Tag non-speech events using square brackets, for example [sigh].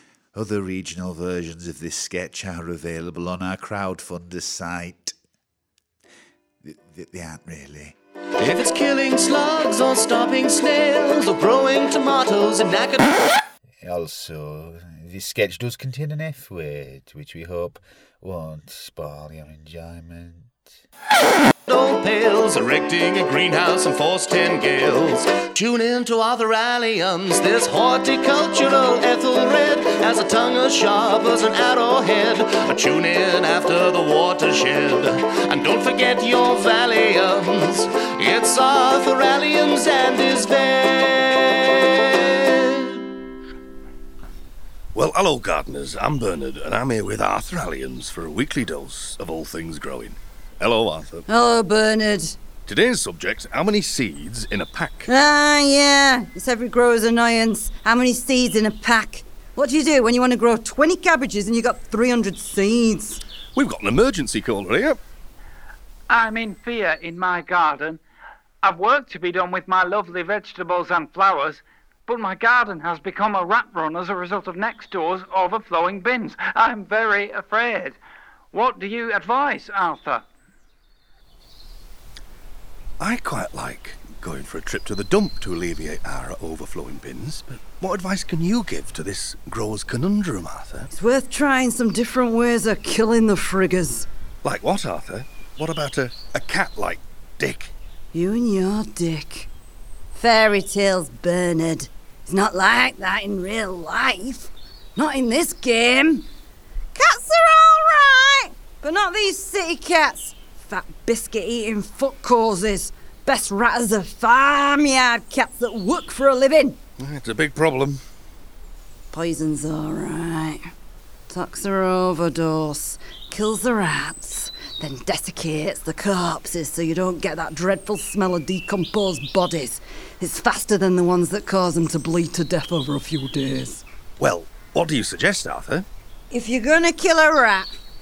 Other regional versions of this sketch are available on our crowdfunder site. Th- th- They aren't really. If it's killing slugs or stopping snails or growing tomatoes in Naked. [coughs] Also, this sketch does contain an F word, which we hope won't spoil your enjoyment. Old pails, erecting a greenhouse and force 10 gales. Tune in to Arthur Alliums, this horticultural Ethelred has a tongue as sharp as an arrowhead. Tune in after the watershed, and don't forget your Valiums. It's Arthur Alliums and his veg. Well, hello, gardeners. I'm Bernard, and I'm here with Arthur Alliums for a weekly dose of all things growing. Hello, Arthur. Hello, Bernard. Today's subject how many seeds in a pack? Ah, yeah. It's every grower's annoyance. How many seeds in a pack? What do you do when you want to grow 20 cabbages and you've got 300 seeds? We've got an emergency caller here. I'm in fear in my garden. I've work to be done with my lovely vegetables and flowers, but my garden has become a rat run as a result of next door's overflowing bins. I'm very afraid. What do you advise, Arthur? I quite like going for a trip to the dump to alleviate our overflowing bins, but what advice can you give to this grower's conundrum, Arthur? It's worth trying some different ways of killing the friggers. Like what, Arthur? What about a, a cat like Dick? You and your dick. Fairy tales, Bernard. It's not like that in real life. Not in this game. Cats are alright, but not these city cats. Fat biscuit eating foot causes. Best ratters are farmyard cats that work for a living. It's a big problem. Poison's alright. Tucks Toxer overdose. Kills the rats. Then desiccates the corpses so you don't get that dreadful smell of decomposed bodies. It's faster than the ones that cause them to bleed to death over a few days. Well, what do you suggest, Arthur? If you're gonna kill a rat,